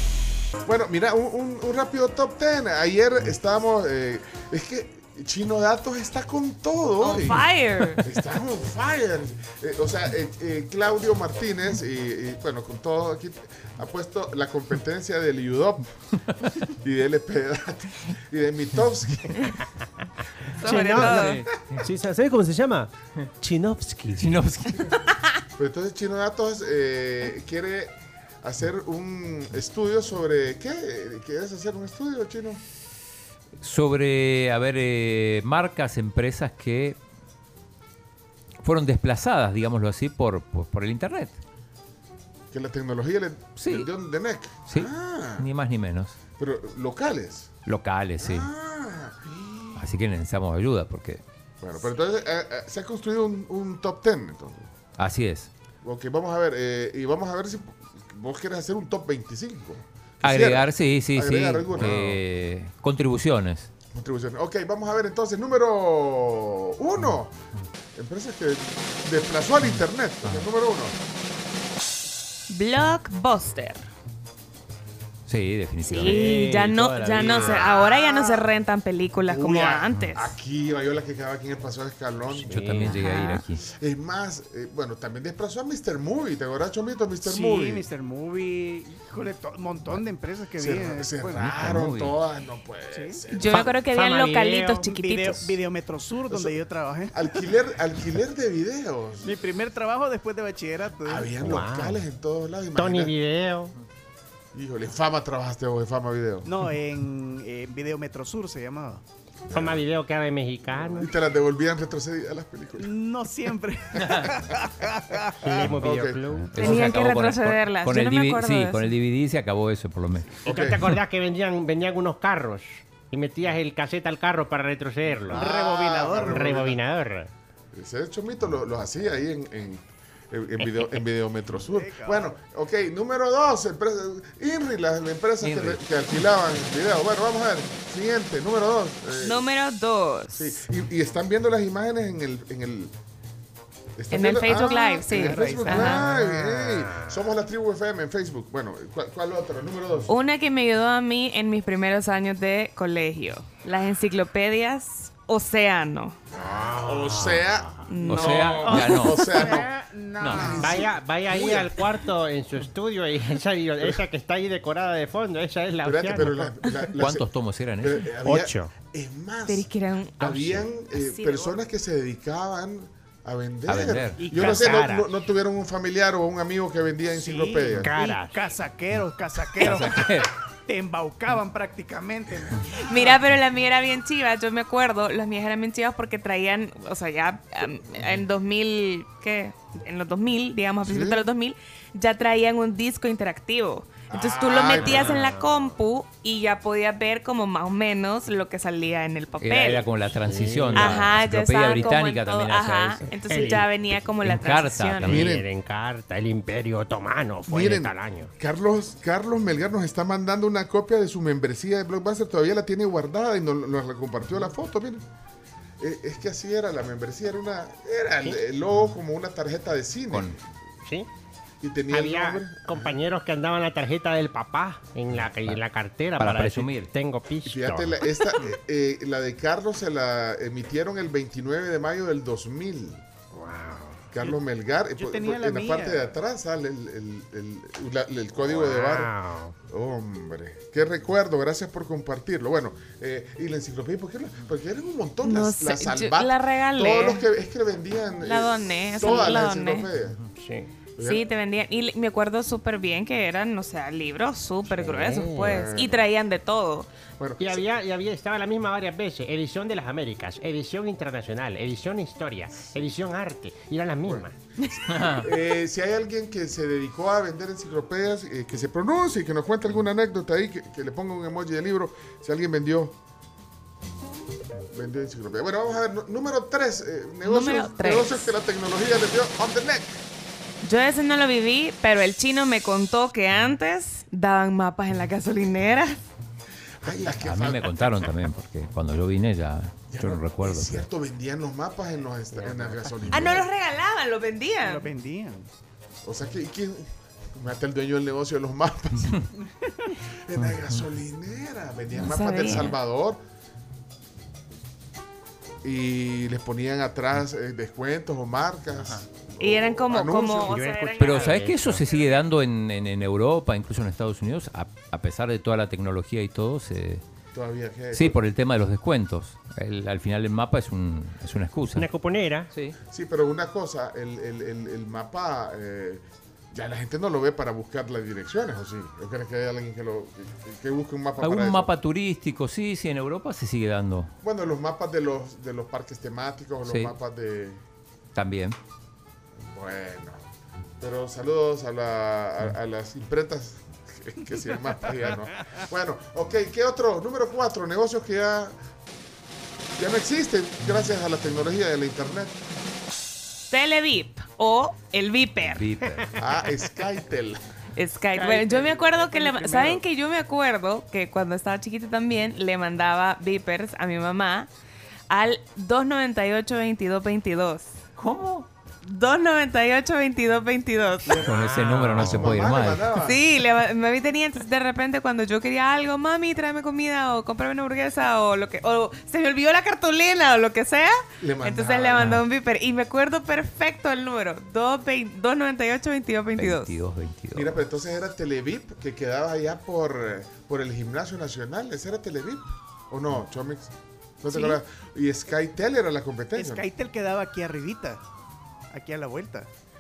Bueno, mira, un, un, un rápido top ten. Ayer estábamos. eh, es que Chino Datos está con todo. On y- fire. Está on fire. Eh, o sea, eh, eh, Claudio Martínez, y, y, bueno, con todo aquí, ha puesto la competencia del IUDOP y del LP y de Mitowski. Sobre Chino- todo. Sí, ¿Sabes cómo se llama? Chinovsky. Chinovsky. Pero entonces Chino Datos eh, quiere hacer un estudio sobre. ¿Qué? ¿Quieres hacer un estudio, Chino? Sobre, a ver, eh, marcas, empresas que fueron desplazadas, digámoslo así, por, por, por el Internet. Que la tecnología le Sí. le dio un de NEC. Sí, Ah, ni más ni menos. pero locales. Locales, sí. Ah. Así que necesitamos ayuda porque Bueno, pero entonces eh, eh, se ha construido un, un top 10, entonces. así es. Ok, vamos a ver. eh, y vamos a ver si vos quieres hacer un top 25. Agregar, Quisiera. sí, sí, sí. Agregar alguna. eh, contribuciones. Contribuciones. Ok, vamos a ver entonces. Número uno. Empresa que desplazó al Internet. porque es número uno. Blockbuster. Sí, definitivamente. Sí, ya no, toda la ya no vida. se, ahora ya no se rentan películas Uy, como a- antes. Aquí, Bayola que quedaba aquí en el paso de escalón. Yo también llegué a ir Ajá. aquí. Es más, eh, bueno, también desplazó a Mr. Movie. ¿Te acuerdas, Chomito? Mr. Sí, Movie. Mr. Movie. Híjole, to- un montón de empresas que Cerra- vienen. pues, cerraron Movie. todas, no puede ser. Yo me acuerdo que habían localitos chiquititos. Videometrosur Sur, donde yo trabajé. Alquiler, alquiler de videos. Mi primer trabajo después de bachillerato. ¿eh? Habían Wow. locales en todos lados. Tony imagínate. Video. Híjole, en fama trabajaste vos, en fama video. No, en, en Videometrosur se llamaba. Toma video que era de mexicano. Y te las devolvían retrocedidas las películas. No siempre. Lemo ok. Videoclub. Eso se Tenían que acabó con el- retrocederlas. Con, Yo el no me DVD acuerdo sí, de eso. con el DVD se acabó eso, por lo menos. ¿Y tú Ok. te acordás que vendían, vendían unos carros? Y metías el casete al carro para retrocederlo. Ah, Rebobinador. Rebobinador. Ese chomito lo, los hacía ahí en, en, en, en video, en Videometro Sur. Bueno, ok, número dos, empresa, INRI, las empresas que, INRI. re- que alquilaban videos. Bueno, vamos a ver, siguiente, número dos. eh, Número 2. sí, y, y están viendo las imágenes en el... En el están En el Facebook Live, en sí. el Facebook Ajá. Live, ey. Somos la tribu FM en Facebook. Bueno, ¿cuál, cuál otro? Número dos. Oh. Una que me ayudó a mí en mis primeros años de colegio. Las enciclopedias Océano. O sea, O sea, ya no. o sea, no. Ah, Vaya, vaya ahí al cuarto en su estudio y esa, y esa que está ahí decorada de fondo, esa es la Espérate, Oceano. pero la- la- la- ¿Cuántos tomos eran eh, esos? había- Ocho. Es más, Pero es que eran- habían eh, Así de personas que se dedicaban a vender. A vender. Y Yo no sé, no, cazar. no- no tuvieron un familiar o un amigo que vendía enciclopedias. Caras. Y casaqueros, casaqueros. Te embaucaban prácticamente. Mira, pero la mía era bien chiva, yo me acuerdo, las mías eran bien chivas porque traían, o sea, ya um, en 2000, ¿qué? En los 2000, digamos, a principios Sí. de los 2000, ya traían un disco interactivo. Entonces tú lo Ay, metías en la compu y ya podías ver como más o menos lo que salía en el papel. Era, era como la transición. la Ajá, ya enciclopedia estaba británica como en también todo- hacía Ajá, eso. entonces El- ya venía como en la carta transición. también. Miren, en carta, el imperio otomano fue de Miren, tal año. Carlos, Carlos Melgar nos está mandando una copia de su membresía de Blockbuster, todavía la tiene guardada y nos, nos la compartió la foto, miren. Eh, Es que así era la membresía, era una era el, el logo como una tarjeta de cine Con- ¿Sí? y tenía el Había nombre. compañeros que andaban la tarjeta del papá en la, en la cartera Para para, presumir. decir, tengo pisto. Fíjate, la, esta, eh, eh, la de Carlos se la emitieron el 29 de mayo del 2000. Carlos Melgar, eh, yo po- tenía po- la en la mía. parte de atrás sale el, el- el- la- el código de barra. Wow. Hombre, qué recuerdo, gracias por compartirlo. Bueno, eh, y la enciclopedia, ¿por qué? la- Porque eran un montón No las, sé, las yo Salvat, la regalé. Todos los que es que vendían. La eh, doné, esa todas la las doné. enciclopedias. Sí. Sí, te vendían. Y le- me acuerdo súper bien que eran, o sea, libros súper gruesos, pues. Y traían de todo. Bueno, Y había, y había, estaba la misma varias veces. Edición de las Américas, edición internacional, edición historia, edición arte. Y eran las mismas. Eh, si hay alguien que se dedicó a vender enciclopedias, eh, que se pronuncie y que nos cuente alguna anécdota ahí, que, que le ponga un emoji de libro. Si alguien vendió. Vendió enciclopedias. Bueno, vamos a ver. nu- Número 3. negocios, Número tres. negocios que la tecnología le dio on the neck. Yo ese no lo viví, pero el chino me contó que antes daban mapas en la gasolinera. Ay, las que A mí me fal- contaron también, porque cuando yo vine ya, Ya yo no recuerdo. Es cierto, vendían los mapas en, los esta- en las gasolineras. Ah, no los regalaban, los vendían. Lo vendían. O sea, que. que- Mata el dueño del negocio de los mapas. en la gasolinera. Vendían No mapas del sabía. Salvador. Y les ponían atrás eh, descuentos o marcas. Y eran como, Anuncios. como, o Yo sea, escuché- eran- Pero ¿sabes que eso se sigue dando en, en- en Europa, incluso en Estados Unidos? A, a pesar de toda la tecnología y todo, se... Todavía que Sí, por el tema de los descuentos. El- al final el mapa es, un, es una excusa. Una cuponera. Sí. Sí, pero una cosa, el, el- el- el mapa, eh, ya la gente no lo ve para buscar las direcciones, ¿o sí? ¿O crees que hay alguien que, lo, que, que busque un mapa para Algún eso? mapa turístico, sí, sí, en Europa se sigue dando Bueno, los mapas de los, de los parques temáticos, los Sí. mapas de... también. Bueno, pero saludos a, la- a- a las imprentas que, que se mapas ya no. Bueno, ok, ¿qué otro? Número cuatro, negocios que ya, ya no existen gracias a la tecnología de la internet. Televip o el Viper. Viper. Ah, Skytel. Skype. Skype, Bueno, yo me acuerdo fue que el le, primero. saben que yo me acuerdo que cuando estaba chiquita también le mandaba beepers a mi mamá al 298-2222. ¿Cómo? 298-2222. Con ese número no A se su puede ir mamá le mal. mandaba. Sí, le, mami tenía, entonces de repente cuando yo quería algo, mami, tráeme comida o cómprame una hamburguesa o lo que, o se me olvidó la cartulina o lo que sea, Le entonces mandaba. le mandó un beeper y me acuerdo perfecto el número, 22, 298-2222. 22. Mira, pero entonces era Televip que quedaba allá por, eh, por el Gimnasio Nacional. ¿Ese era Televip? ¿O no, Chomix? No te Sí. acuerdas. Y Skytel era la competencia. Skytel quedaba aquí arribita, aquí a la vuelta.